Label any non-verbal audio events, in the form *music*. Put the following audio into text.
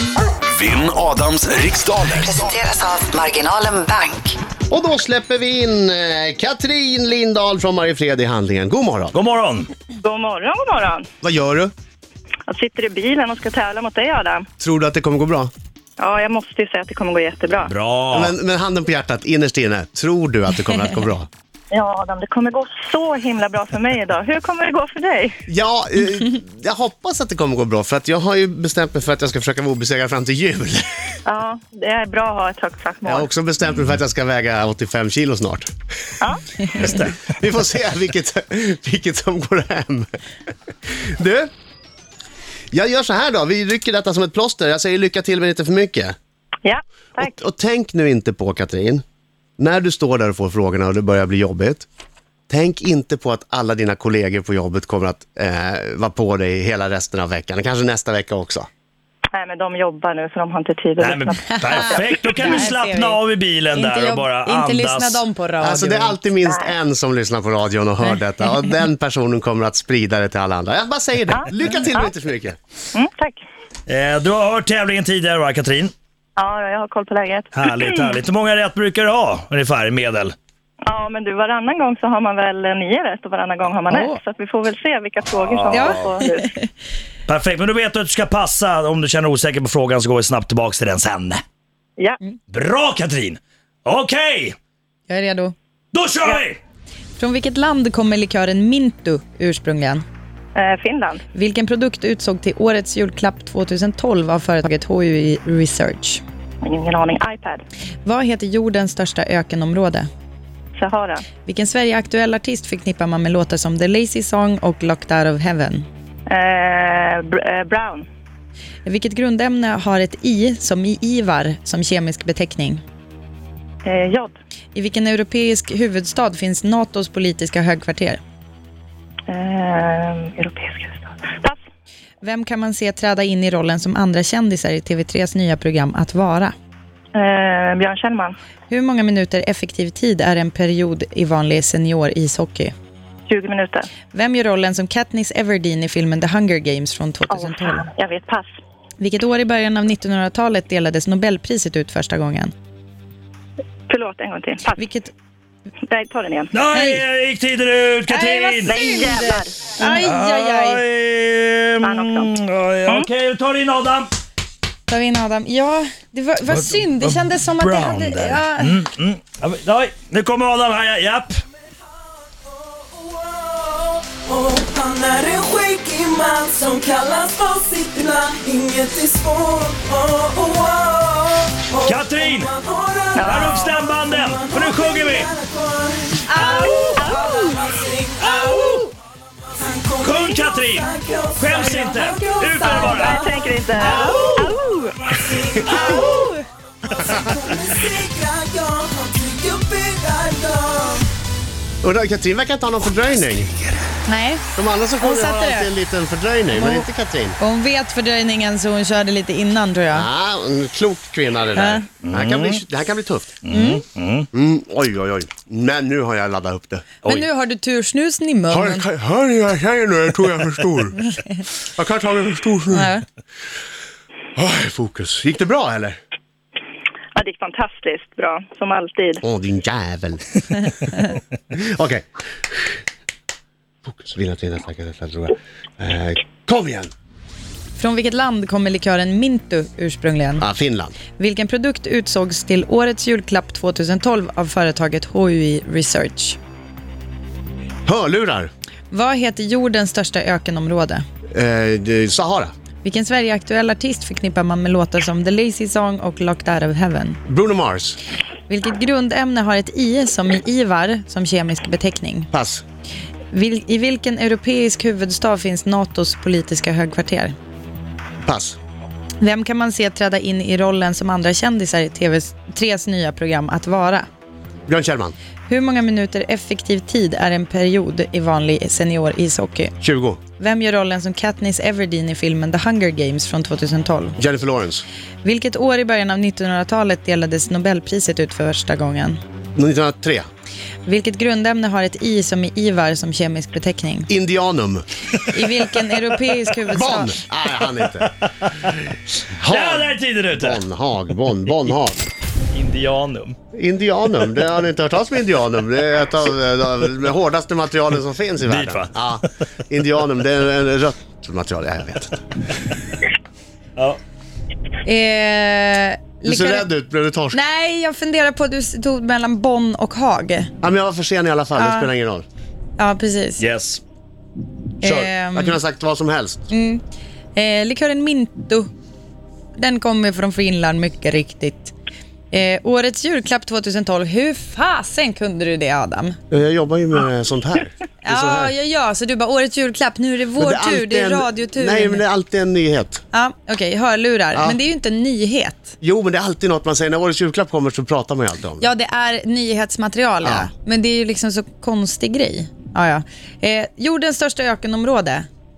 Vinn Adams riksdaler. Presenteras av Marginalen Bank. Och då släpper vi in eh, Katrin Lindahl från Mariefred i handlingen. God morgon! God morgon! God morgon, god morgon. Vad gör du? Jag sitter i bilen och ska tävla mot dig, Adam. Tror du att det kommer gå bra? Ja, jag måste ju säga att det kommer gå jättebra. Bra! Men, men handen på hjärtat, innerst inne, tror du att det kommer att gå bra? Ja, Adam, det kommer gå så himla bra för mig idag. Hur kommer det gå för dig? *laughs* Ja, eh, jag hoppas att det kommer gå bra för att jag har ju bestämt mig för att jag ska försöka vara obesegrad fram till jul. *laughs* Ja, det är bra att ha ett högt satt Jag har mål. också bestämt mig för att jag ska väga 85 kilo snart. *laughs* Ja. Vi får se vilket, vilket som går hem. Du, jag gör så här då. Vi rycker detta som ett plåster. Jag säger lycka till men inte för mycket. ja, tack. Och, och tänk nu inte på Katrin, när du står där och får frågorna och det börjar bli jobbigt. Tänk inte på att alla dina kollegor på jobbet kommer att eh, vara på dig hela resten av veckan, kanske nästa vecka också. Nej, men de jobbar nu så de har inte tid att Nej, men, lyssna. perfekt, då kan du *laughs* Där ser vi. slappna av i bilen Inte, där och jobb- bara andas. inte lyssna dem på radion. Alltså det är alltid minst en som lyssnar på radion och hör detta och den personen kommer att sprida det till alla andra. Jag bara säger det. Lycka till men inte för mycket. Mm, tack. Eh, du har hört tävlingen tidigare va Katrin? Ja, jag har koll på läget. Mm. Härligt, härligt. Hur många rätt brukar du ha ungefär i medel? *clears throat* Ja, men du, varannan gång så har man väl eh, nio rätt och varannan gång har man Åh. ett. Så att vi får väl se vilka frågor som Ja. går på hus. Perfekt, men du vet att du ska passa. Om du känner osäker på frågan så går vi snabbt tillbaka till den sen. Ja, Bra Katrin! Okej, Jag är redo. då kör vi! Från vilket land kommer likören Mintu ursprungligen? eh, Finland. Vilken produkt utsåg till årets julklapp 2012 av företaget HUI Research? Ingen aning. iPad. Vad heter jordens största ökenområde? Sahara. Vilken Sverige-aktuell artist förknippar man med låtar som The Lazy Song och Locked Out of Heaven? Eh, br- eh, brown. Vilket grundämne har ett I, som i Ivar, som kemisk beteckning? Eh, jod. I vilken europeisk huvudstad finns NATOs politiska högkvarter? Eh, europeisk huvudstad. Pass. Vem kan man se träda in i rollen som andra kändisar i TV3s nya program Att vara? Eh, Björn Kjellman. Hur många minuter effektiv tid är en period i vanlig seniorishockey? 20 minuter. Vem gör rollen som Katniss Everdeen i filmen The Hunger Games från Åh, 2012? fan. jag vet. Pass. Vilket år i början av 1900-talet delades Nobelpriset ut första gången? Förlåt, en gång till. Pass. Vilket... Nej, ta den igen. Nej, gick tiden ut Katrin! Nej, vad Nej, jävlar! Aj, aj, aj. Aj, Fan också. mm, aj, Okej, vi tar in Adam. Tar vi in Adam? Ja, det var, var synd. Det kändes som att det Brown hade... där. Ja. Mm, mm. Ja, men- Oj, nu kommer Adam här, ja, japp. Han är en skäggig man som kallas på sitt namn Inget är svårt oh, oh, oh, oh. Katrin! Här upp stämbanden! Och nu sjunger vi! Sjung, Katrin! Skäms inte! Ut med det bara! Jag tänker inte. Och då, Katrin verkar inte ha någon fördröjning. Nej. De andra som Hon sjunger har satte det. alltid en liten fördröjning, men inte Katrin. Och Hon vet fördröjningen så hon körde lite innan tror jag. Ah, en klok kvinna det där. Det, här kan bli, det här kan bli tufft. Mm. Mm, oj, oj, oj. Men nu har jag laddat upp det. Men nu har du tursnusen i munnen. Hör ni vad jag säger nu? Jag tror jag är för *laughs* stor. Jag kan ta mig för stor nu. Ja. Oj, fokus. Gick det bra eller? Ja, det gick fantastiskt bra, som alltid. Åh, din *laughs* jävel. Okej. Fokus. Vinna till nästa nästa tror jag. Eh, kom igen! Från vilket land kommer likören Mintu ursprungligen? Ah, Finland. Vilken produkt utsågs till årets julklapp 2012 av företaget HUI Research? Hörlurar. Vad heter jordens största ökenområde? Eh, det- Sahara. Vilken Sverige-aktuell artist förknippar man med låtar som The Lazy Song och Locked Out of Heaven? Bruno Mars. Vilket grundämne har ett I, som i Ivar, som kemisk beteckning? Pass. Vil- I vilken europeisk huvudstad finns NATOs politiska högkvarter? Pass. Vem kan man se träda in i rollen som andra kändisar i TV3s nya program Att vara? Björn Kjellman. Hur många minuter effektiv tid är en period i vanlig seniorishockey? 20. Vem gör rollen som Katniss Everdeen i filmen The Hunger Games från 2012? Jennifer Lawrence. Vilket år i början av 1900-talet delades Nobelpriset ut för första gången? 1903. Vilket grundämne har ett I som i Ivar som kemisk beteckning? Indianum. I vilken europeisk huvudstad? Bonn! Nej, han inte. Ja, där är Haag. tiden ute! Bonn, Haag, Bonn, Bonn, Haag. Indianum. Indianum, det har ni inte hört talas om indianum. Det är ett av eh, de hårdaste materialen som finns i världen. va? Ja, indianum, det är en rött material. Ja, jag vet inte. Ja. Eh, Du ser lyckades- rädd ut, blev du torsk? Nej, jag funderar på att du stod mellan Bonn och Haag. Ja, men jag var för sen i alla fall, det spelar ingen roll. Ja, precis. Yes. Kör. Ehm. Jag kunde ha sagt vad som helst. Eh, likören Mintu. Den kommer från Finland, mycket riktigt. Eh, årets julklapp 2012. Hur fasen kunde du det, Adam? Jag jobbar ju med sånt här. Det är så Ja, här. ja, ja, så du bara årets julklapp, nu är det vår Men tur, alltid det är en- radiotur. Nej, men det är alltid en nyhet. Ja, Okej, hörlurar. Ja. Men det är ju inte en nyhet. Jo, men det är alltid något man säger. När årets julklapp kommer så pratar man ju alltid om det. Ja, det är nyhetsmaterial, ja. Ja. men det är ju liksom så konstig grej. Ja, ja. Eh, jordens största ökenområde,